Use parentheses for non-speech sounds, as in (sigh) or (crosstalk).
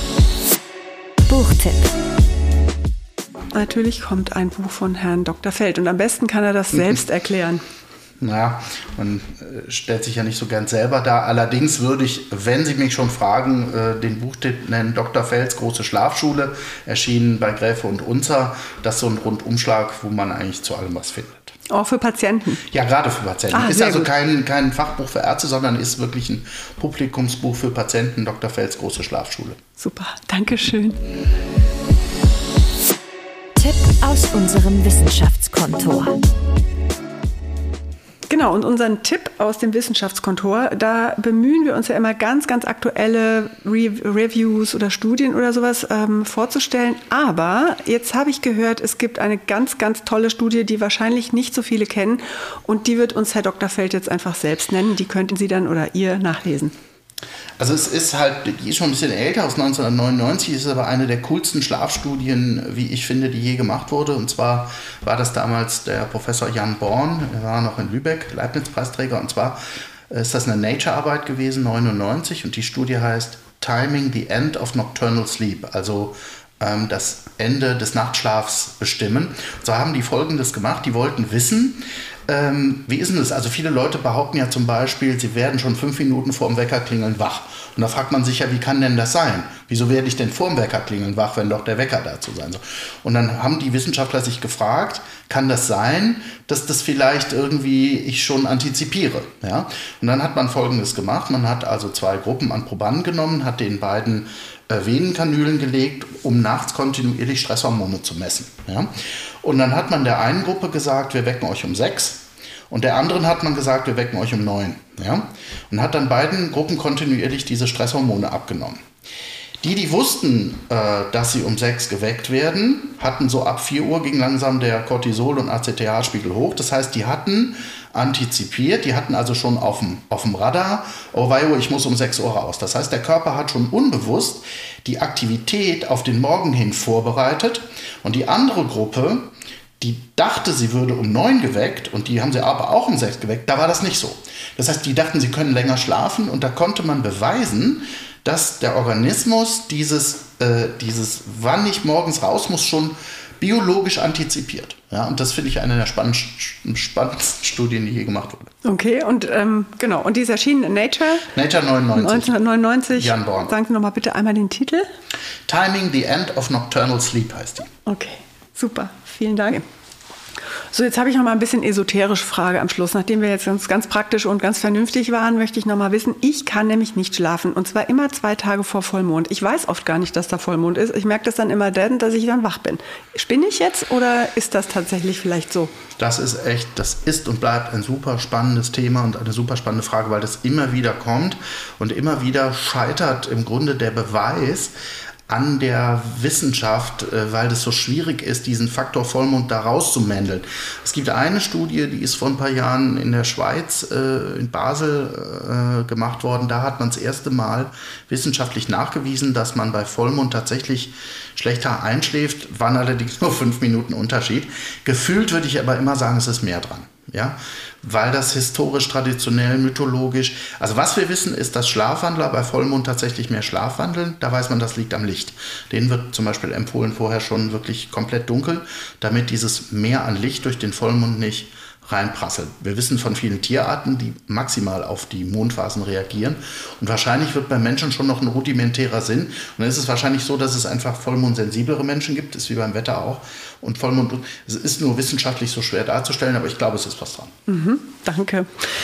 Buchtipp. Natürlich kommt ein Buch von Herrn Dr. Feld und am besten kann er das selbst (laughs) erklären. Naja, man äh, stellt sich ja nicht so gern selber dar. Allerdings würde ich, wenn Sie mich schon fragen, äh, den Buchtipp nennen Dr. Fels Große Schlafschule, erschienen bei Gräfe und Unzer. Das ist so ein Rundumschlag, wo man eigentlich zu allem was findet. Auch für Patienten? Ja, gerade für Patienten. Ah, ist also kein, kein Fachbuch für Ärzte, sondern ist wirklich ein Publikumsbuch für Patienten, Dr. Fels Große Schlafschule. Super, Dankeschön. Tipp aus unserem Wissenschaftskontor. Genau, und unseren Tipp aus dem Wissenschaftskontor, da bemühen wir uns ja immer ganz, ganz aktuelle Re Reviews oder Studien oder sowas ähm, vorzustellen. Aber jetzt habe ich gehört, es gibt eine ganz, ganz tolle Studie, die wahrscheinlich nicht so viele kennen. Und die wird uns Herr Dr. Feld jetzt einfach selbst nennen. Die könnten Sie dann oder ihr nachlesen. Also es ist halt, die ist schon ein bisschen älter, aus 1999, ist aber eine der coolsten Schlafstudien, wie ich finde, die je gemacht wurde. Und zwar war das damals der Professor Jan Born, er war noch in Lübeck, Leibniz-Preisträger. Und zwar ist das eine Nature-Arbeit gewesen, 99, und die Studie heißt Timing the End of Nocturnal Sleep, also ähm, das Ende des Nachtschlafs bestimmen. Und zwar haben die Folgendes gemacht, die wollten wissen, ähm, wie ist denn das? Also viele Leute behaupten ja zum Beispiel, sie werden schon fünf Minuten vor dem Wecker klingeln wach. Und da fragt man sich ja, wie kann denn das sein? Wieso werde ich denn vor dem Wecker klingeln wach, wenn doch der Wecker dazu sein soll? Und dann haben die Wissenschaftler sich gefragt, kann das sein, dass das vielleicht irgendwie ich schon antizipiere? Ja? Und dann hat man Folgendes gemacht. Man hat also zwei Gruppen an Probanden genommen, hat den beiden äh, Venenkanülen gelegt, um nachts kontinuierlich Stresshormone zu messen. Ja? Und dann hat man der einen Gruppe gesagt, wir wecken euch um sechs. Und der anderen hat man gesagt, wir wecken euch um neun. Ja? Und hat dann beiden Gruppen kontinuierlich diese Stresshormone abgenommen. Die, die wussten, äh, dass sie um sechs geweckt werden, hatten so ab 4 Uhr ging langsam der Cortisol- und ACTH-Spiegel hoch. Das heißt, die hatten antizipiert, die hatten also schon auf dem, Radar, oh weio, ich muss um 6 Uhr raus. Das heißt, der Körper hat schon unbewusst die Aktivität auf den Morgen hin vorbereitet und die andere Gruppe, die dachte, sie würde um 9 geweckt und die haben sie aber auch um 6 geweckt, da war das nicht so. Das heißt, die dachten, sie können länger schlafen und da konnte man beweisen, dass der Organismus dieses, äh, dieses wann ich morgens raus muss, schon biologisch antizipiert. Ja, und das finde ich eine der spannendsten, spannendsten Studien, die je gemacht wurde. Okay, und ähm, genau, und die ist erschienen in Nature? Nature 99. 1999. Jan Born. Sagen Sie nochmal bitte einmal den Titel. Timing the End of Nocturnal Sleep heißt die. Okay, super, vielen Dank. So, jetzt habe ich noch mal ein bisschen esoterische Frage am Schluss. Nachdem wir jetzt ganz, ganz praktisch und ganz vernünftig waren, möchte ich noch mal wissen, ich kann nämlich nicht schlafen und zwar immer zwei Tage vor Vollmond. Ich weiß oft gar nicht, dass da Vollmond ist. Ich merke das dann immer dann, dass ich dann wach bin. Spinne ich jetzt oder ist das tatsächlich vielleicht so? Das ist echt, das ist und bleibt ein super spannendes Thema und eine super spannende Frage, weil das immer wieder kommt und immer wieder scheitert im Grunde der Beweis, an der Wissenschaft, äh, weil das so schwierig ist, diesen Faktor Vollmond da rauszumändeln. Es gibt eine Studie, die ist vor ein paar Jahren in der Schweiz, äh, in Basel äh, gemacht worden. Da hat man das erste Mal wissenschaftlich nachgewiesen, dass man bei Vollmond tatsächlich schlechter einschläft, waren allerdings nur fünf Minuten Unterschied. Gefühlt würde ich aber immer sagen, es ist mehr dran. Ja, weil das historisch, traditionell, mythologisch. Also was wir wissen, ist, dass Schlafwandler bei Vollmond tatsächlich mehr schlafwandeln. Da weiß man, das liegt am Licht. Denen wird zum Beispiel empfohlen, vorher schon wirklich komplett dunkel, damit dieses Mehr an Licht durch den Vollmond nicht reinprasseln. Wir wissen von vielen Tierarten, die maximal auf die Mondphasen reagieren. Und wahrscheinlich wird beim Menschen schon noch ein rudimentärer Sinn. Und dann ist es wahrscheinlich so, dass es einfach vollmondsensiblere Menschen gibt, ist wie beim Wetter auch. Und Vollmond, es ist nur wissenschaftlich so schwer darzustellen, aber ich glaube, es ist was dran. Mhm, danke.